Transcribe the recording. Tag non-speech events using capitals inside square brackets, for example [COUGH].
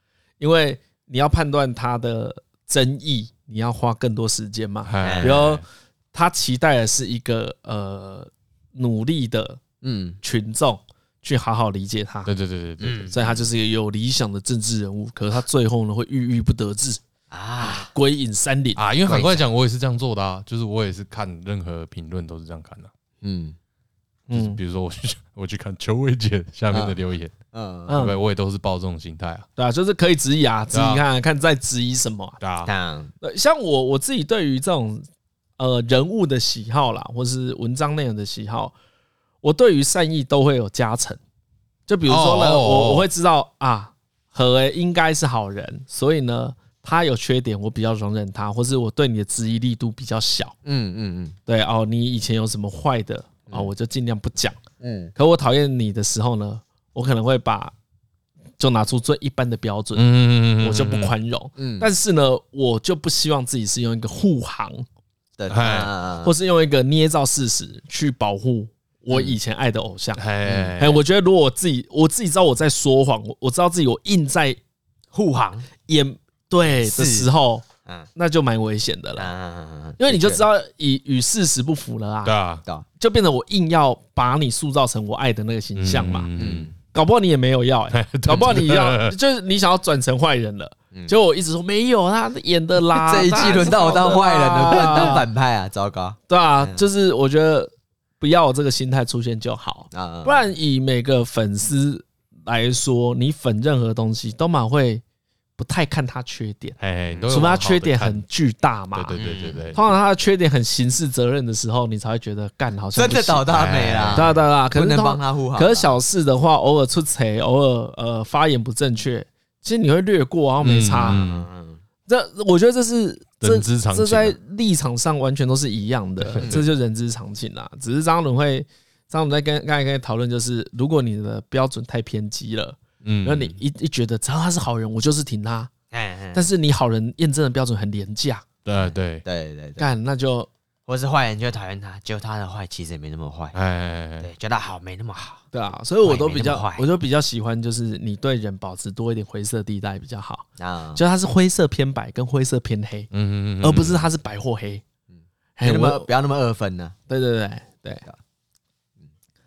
因为你要判断他的争议，你要花更多时间嘛。哎比如他期待的是一个呃努力的嗯群众去好好理解他。对对对对对对，所以他就是一个有理想的政治人物，可是他最后呢会郁郁不得志，啊，归隐山林。啊，因为反过来讲，我也是这样做的嗯啊，就是我也是看任何评论都是这样看的、嗯就是嗯，比如说我去 [LAUGHS] 我去看邱薇姐下面的留言，嗯，对不嗯对？我也都是抱这种心态啊，对啊，就是可以质疑啊，质对啊疑看看在质疑什么啊、对啊，当对，像我我自己对于这种呃人物的喜好啦，或是文章内容的喜好，我对于善意都会有加成。就比如说呢，哦哦哦我我会知道啊，何为应该是好人，所以呢，他有缺点，我比较容忍他，或是我对你的质疑力度比较小。嗯嗯对哦，你以前有什么坏的啊、我就尽量不讲。嗯可我讨厌你的时候呢，我可能会把就拿出最一般的标准，嗯我就不，宽容。嗯嗯，但是呢，我就不希望自己是用一个护航，对，哎啊或是用一个捏造事实去保护我嗯以前爱的偶像。哎哎，，我觉得如果我自己，我自己知道我在说谎，我我知道自己我硬在护航演对的是时候，啊那就蛮危险的啊了，啊，因为你就知道以与事实不符了对啊，啊，道就变成我硬要把你塑造成我爱的那个形象嘛，嗯，搞不好你也没有 [LAUGHS] 要、欸，搞不好你要就是你想要转成坏人了，结果我一直说没有啦，演的啦，嗯 [LAUGHS] 这一当季然轮是到我好的当坏人了，啦不能当反派啊！糟糕啊对啊，就是我觉得不要有这个心态出现就好，啊！啊不然以每个粉丝来说，你粉任何东西都蛮会不太看他缺点，哎，嗯除非他缺点很巨大嘛嗯对。对对对对，通常他的缺点很刑事责任的时候，你才会觉得干好像真不的行倒大霉啦，对啊对啊对啊，可不是能通帮他护航啊。可是小事的话，偶尔出贼，偶尔呃发言不正确，其实你会略过，然后没差。嗯嗯，这我觉得这是这人之常情这啊在立场上完全都是一样的，这就人之常情啦。只是张伦会，张伦在跟刚才跟你讨论，就是如果你的标准太偏激了，嗯然后你一一觉得只要他是好人，我就是挺他，嗯哎，但是你好人验证的标准很廉价，对对，对对对，干那就或是坏人就会讨厌他，结果他的坏其实也没那么坏，哎，对，觉得好没那么好。对啊，所以我都比坏没那么较坏，我就比较喜欢就是你对人保持多一点灰色地带比较好，啊，就它是灰色偏白跟灰色偏黑，嗯而不是它是白或黑。没嘿那么我不要那么二分呢。对对对对，啊嗯